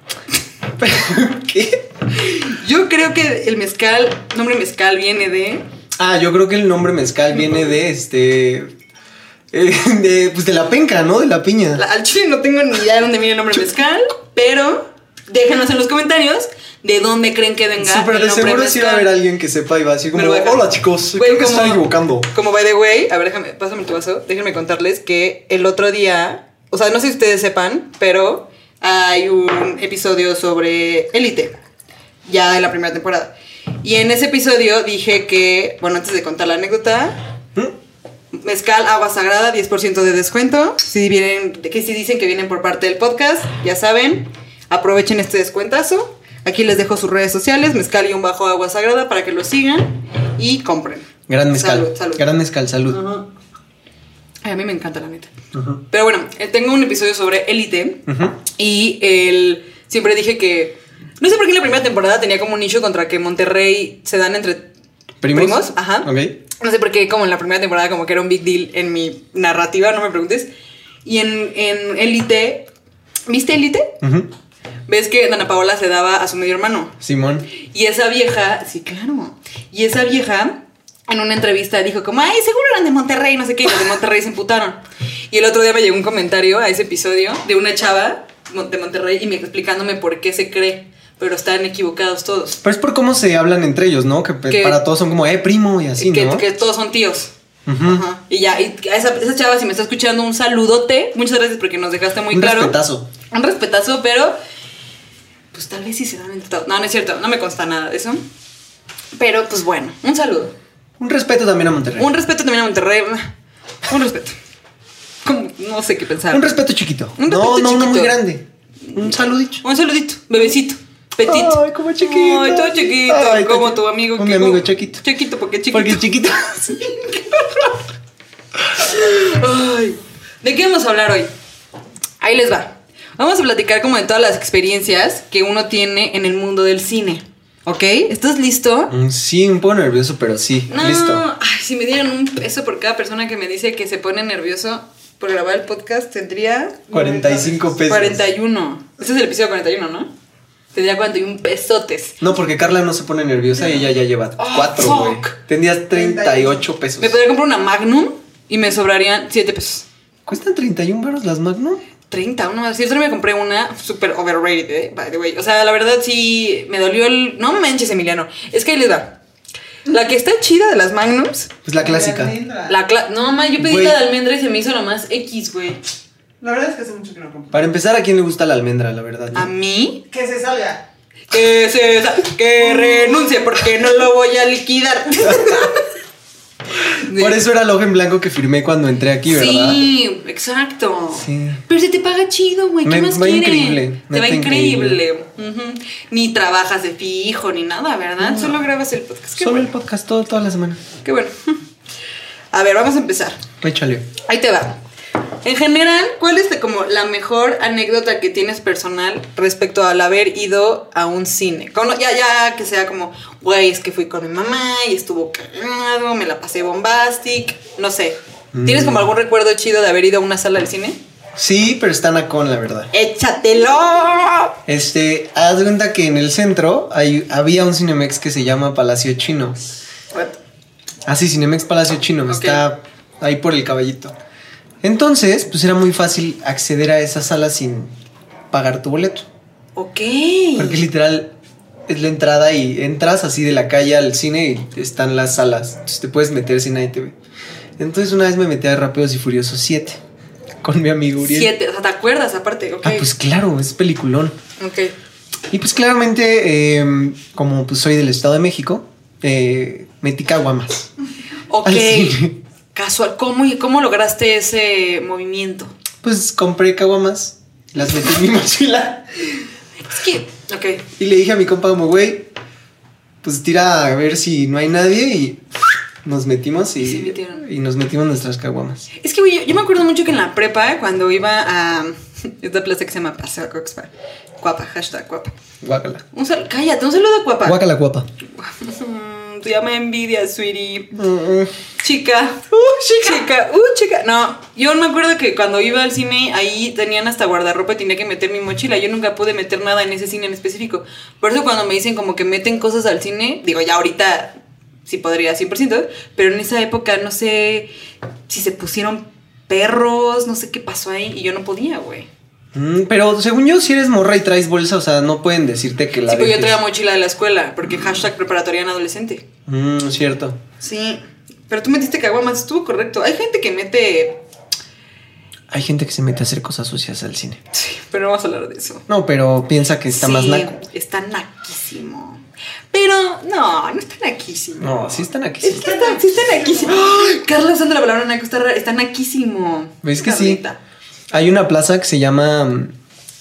¿Qué? Yo creo que el mezcal, nombre mezcal viene de... Ah, yo creo que el nombre mezcal viene de este. eh, de, pues de la penca, ¿no? De la piña. la- Al chile no tengo ni idea de dónde viene el nombre mezcal, pero déjenos en los comentarios de dónde creen que venga Sí, pero el de nombre seguro sí va a haber mezcal. alguien que sepa y va así Me como, lo voy a dejar. hola chicos, Güey, creo que como- están equivocando. Como by the way, a ver, déjame, pásame tu vaso. Déjenme contarles que el otro día, o sea, no sé si ustedes sepan, pero hay un episodio sobre Elite, ya de la primera temporada. Y en ese episodio dije que, bueno, antes de contar la anécdota, mezcal, agua sagrada, 10% de descuento. Si vienen, que si dicen que vienen por parte del podcast, ya saben, aprovechen este descuentazo. Aquí les dejo sus redes sociales, mezcal y un bajo agua sagrada para que lo sigan y compren. Gran mezcal, Salud, salud. gran mezcal, salud. Ay, a mí me encanta la neta. Ujú. Pero bueno, eh, tengo un episodio sobre Elite Ujú. y el siempre dije que no sé por qué en la primera temporada tenía como un nicho contra que Monterrey se dan entre ¿Primos? ajá. Ok. No sé por qué como en la primera temporada como que era un big deal en mi narrativa, no me preguntes. Y en en Elite, ¿viste Elite? Ujú. Ves que Dana Paola se daba a su medio hermano. Simón. Y esa vieja, sí, claro. Y esa vieja en una entrevista dijo como, ay, seguro eran de Monterrey, no sé qué, y los de Monterrey se emputaron. Y el otro día me llegó un comentario a ese episodio de una chava mon- de Monterrey y me explicándome por qué se cree, pero están equivocados todos. Pero es por cómo se hablan entre ellos, ¿no? Que, pe- Que- para todos son como, eh, primo y así, que, ¿no? que todos son tíos. Ujú. Ajá. Y ya, y a esa, esa chava, si me está escuchando, un saludote. Muchas gracias porque nos dejaste muy Un claro. respetazo. Un respetazo, pero. Pues tal vez sí se dan el to- No, no es cierto, no me consta nada de eso. Pero pues bueno, un saludo. Un respeto también a Monterrey. Un respeto también a Monterrey. Un respeto. Como, no sé qué pensar. Un respeto chiquito. Un no, respeto no, uno muy chiquito. grande. Un saludito. Un saludito, bebecito. Petito. Ay, como chiquito. Ay, todo chiquito. Ay, como chiquito. tu amigo. Un que- amigo como- chiquito. Chiquito, porque chiquito. Porque chiquito. Ay. ¿De qué vamos a hablar hoy? Ahí les va. Vamos a platicar como de todas las experiencias que uno tiene en el mundo del cine. ¿Ok? ¿Estás listo? Mm, Sí, un poco nervioso, pero sí. No, Listo. ay, si me dieran un peso por cada persona que me dice que se pone nervioso por grabar el podcast, tendría 45 pesos. 41. Este es el episodio 41, ¿no? Tendría 41 pesotes. No, porque Carla no se pone nerviosa y ella ya lleva Oh, cuatro, fuck. güey. Tendrías 38 pesos. Me podría comprar una Magnum y me sobrarían 7 pesos. ¿Cuestan 31 varos las Magnum? 30, una más. Yo me compré una super overrated, eh, by the way. O sea, la verdad sí me dolió el. No manches, Emiliano. Es que ahí les va. La que está chida de las Magnums. Pues la clásica. almendra. La, La cla- no, ma, yo pedí Güey. la de almendra y se me hizo la más X, güey. verdad es que hace mucho que no compro. Para empezar, ¿a quién le gusta la almendra, la verdad? A mí Que se salga. Que se sa- que renuncie porque no lo voy a liquidar. Por eso era el ojo en blanco que firmé cuando entré aquí, ¿verdad? Sí, exacto. Sí. Pero se te paga chido, güey. ¿Qué Me- más va quieren? increíble, Te va neta increíble. Ujú. Ni trabajas de fijo ni nada, ¿verdad? Solo grabas el podcast. Qué Solo bueno. el podcast todo, toda la semana. Qué bueno. A ver, vamos a empezar. Échale. Ahí te va. En general, ¿cuál es de como la mejor anécdota que tienes personal respecto al haber ido a un cine? Como- ya, ya que sea como, güey, es que fui con mi mamá y estuvo cagado, me la pasé bombastic, no sé. ¿Tienes Mm. como algún recuerdo chido de haber ido a una sala de cine? Sí, pero están a con, la verdad. ¡Échatelo! Este, haz de cuenta que en el centro hay, había un Cinemex que se llama Palacio Chino. Ah, sí, Cinemex Palacio Chino, Ok. está ahí por el caballito. Entonces, pues era muy fácil acceder a esa sala sin pagar tu boleto. Ok. Porque literal es la entrada y entras así de la calle al cine y están las salas. Entonces te puedes meter sin nadie te ve. Entonces una vez me metí a Rápidos y Furiosos 7 con mi amigo Uriel. Siete, o sea, ¿te acuerdas aparte? Ok. Ah, pues claro, es peliculón. Ok. Y pues claramente, eh, como pues soy del Estado de México, eh, metí caguamas. Ok. Al cine. Casual. ¿Cómo, ¿Cómo lograste ese movimiento? Pues compré caguamas, las metí en mi mochila Es que, ok. y le dije a mi compa como, güey, pues tira a ver si no hay nadie y nos metimos Y se y, metieron. y nos metimos nuestras caguamas. Es que, güey, yo, yo me acuerdo mucho que en la prepa, cuando iba a esta plaza que se llama Paseo Coxpa, Cuapa, hashtag Cuapa. Guácala. Un sal- cállate, un saludo a Cuapa. Guácala guapa. Mm, Tú ya me envidia, sweetie. Mm, Chica. Uh, chica. Chica, uh, chica. No, yo me acuerdo que cuando iba al cine, ahí tenían hasta guardarropa y tenía que meter mi mochila. Yo nunca pude meter nada en ese cine en específico. Por eso cuando me dicen como que meten cosas al cine, digo, ya ahorita sí podría 100%, pero en esa época no sé si se pusieron perros, no sé qué pasó ahí y yo no podía, güey. Mm, pero según yo, si eres morra y traes bolsa, o sea, no pueden decirte que la Sí, pues yo dejes. traía mochila de la escuela, porque hashtag preparatoria en adolescente. Mm, cierto. Sí, pero tú metiste caguamas, estuvo correcto. Hay gente que mete... Hay gente que se mete a hacer cosas sucias al cine. Sí, pero no vamos a hablar de eso. No, pero piensa que está Sí, más naco. Está naquísimo. Pero no, no está naquísimo. No, sí está naquísimo. Es que está, sí está naquísimo. ¡Ay! Carla usando la palabra naco está, rara, está naquísimo. ¿Ves que Carlita. sí? Hay una plaza que se llama. mm,